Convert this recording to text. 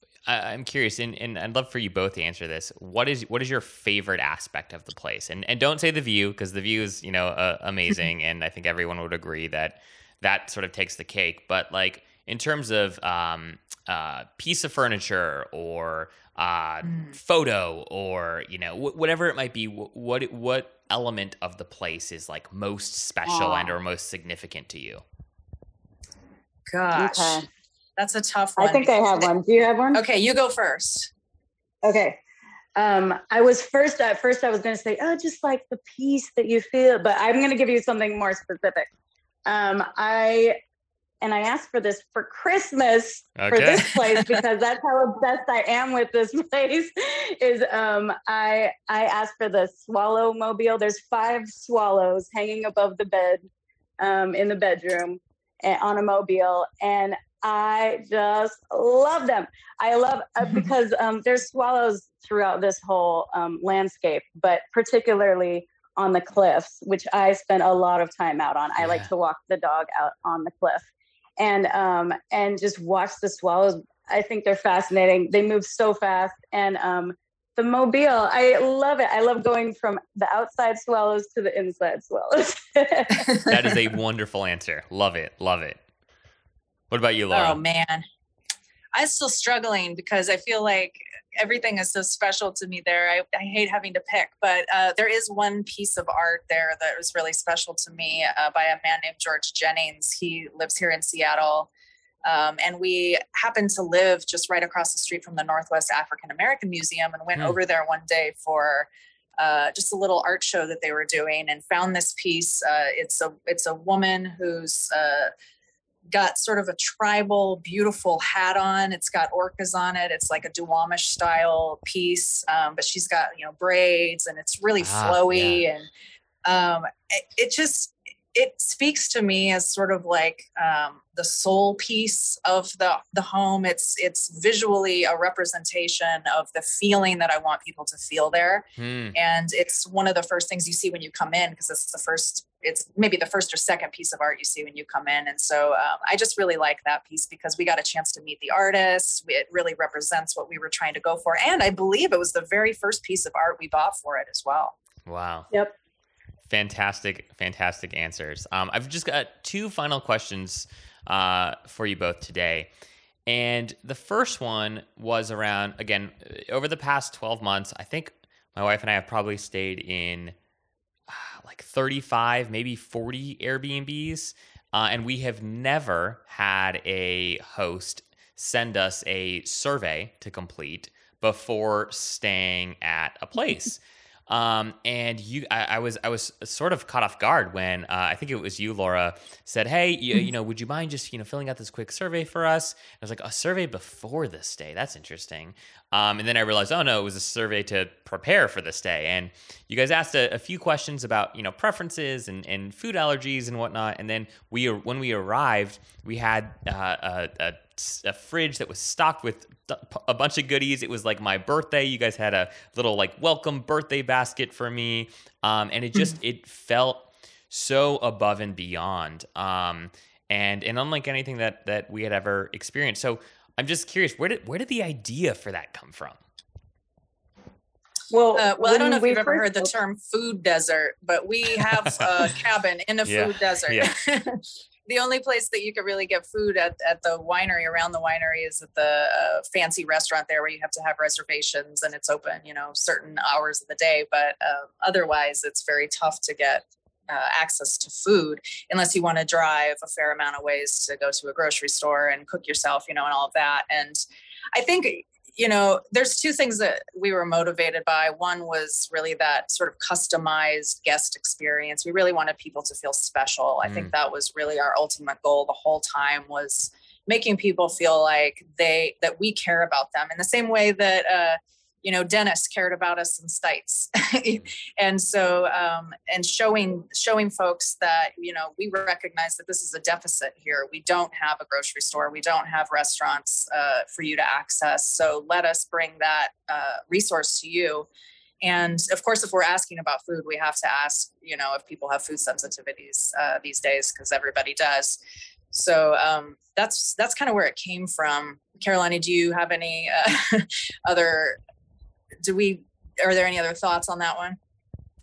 I, am curious, and, and I'd love for you both to answer this. What is what is your favorite aspect of the place? And and don't say the view because the view is you know uh, amazing, and I think everyone would agree that that sort of takes the cake. But like in terms of um, uh, piece of furniture or uh, mm. photo or you know wh- whatever it might be, wh- what what element of the place is like most special Aww. and or most significant to you? Gosh, okay. That's a tough one. I think I have one. Do you have one? Okay, you go first. Okay. Um, I was first at first I was going to say, oh, just like the peace that you feel, but I'm going to give you something more specific. Um, I and I asked for this for Christmas okay. for this place because that's how obsessed I am with this place. Is um, I I asked for the swallow mobile. There's five swallows hanging above the bed um, in the bedroom eh, on a mobile, and I just love them. I love uh, because um, there's swallows throughout this whole um, landscape, but particularly on the cliffs, which I spend a lot of time out on. I like to walk the dog out on the cliff and um, and just watch the swallows. I think they're fascinating. They move so fast, and um, the mobile. I love it. I love going from the outside swallows to the inside swallows. that is a wonderful answer. Love it. Love it. What about you, Laura? Oh man. I'm still struggling because I feel like everything is so special to me there. I, I hate having to pick, but uh, there is one piece of art there that was really special to me uh, by a man named George Jennings. He lives here in Seattle. Um, and we happened to live just right across the street from the Northwest African American Museum and went mm. over there one day for uh, just a little art show that they were doing and found this piece. Uh, it's a it's a woman who's uh, got sort of a tribal, beautiful hat on. It's got orcas on it. It's like a Duwamish style piece, um, but she's got you know braids and it's really ah, flowy yeah. and um, it, it, just it speaks to me as sort of like um, the soul piece of the the home. It's it's visually a representation of the feeling that I want people to feel there, hmm. and it's one of the first things you see when you come in because it's the first. It's maybe the first or second piece of art you see when you come in, and so um, I just really like that piece because we got a chance to meet the artist. It really represents what we were trying to go for, and I believe it was the very first piece of art we bought for it as well. Wow. Yep fantastic, fantastic answers. Um, I've just got two final questions uh, for you both today. And the first one was around, again, over the past 12 months, I think my wife and I have probably stayed in uh, like 35, maybe 40 Airbnbs. Uh, and we have never had a host send us a survey to complete before staying at a place. Um, and you, I, I, was, I was sort of caught off guard when uh, I think it was you, Laura, said, "Hey, you, you, know, would you mind just you know filling out this quick survey for us?" I was like, "A survey before this day? That's interesting." Um, and then I realized, oh no, it was a survey to prepare for this day. And you guys asked a, a few questions about you know preferences and, and food allergies and whatnot. And then we, when we arrived, we had uh, a, a a fridge that was stocked with a bunch of goodies. It was like my birthday. You guys had a little like welcome birthday basket for me, um, and it just it felt so above and beyond, um, and and unlike anything that that we had ever experienced. So I'm just curious, where did where did the idea for that come from? Well, uh, well, I don't know if you've ever heard the term food desert, but we have a cabin in a yeah. food desert. Yeah. the only place that you could really get food at, at the winery around the winery is at the uh, fancy restaurant there where you have to have reservations and it's open you know certain hours of the day. But uh, otherwise it's very tough to get uh, access to food unless you want to drive a fair amount of ways to go to a grocery store and cook yourself you know and all of that. And i think you know, there's two things that we were motivated by. One was really that sort of customized guest experience. We really wanted people to feel special. I think mm. that was really our ultimate goal the whole time was making people feel like they that we care about them in the same way that uh, you know dennis cared about us in Stites. And so um, and showing showing folks that you know we recognize that this is a deficit here. We don't have a grocery store. We don't have restaurants uh, for you to access. So let us bring that uh, resource to you. And of course if we're asking about food we have to ask you know if people have food sensitivities uh, these days because everybody does. So um, that's that's kind of where it came from. Carolani, do you have any uh, other do we are there any other thoughts on that one?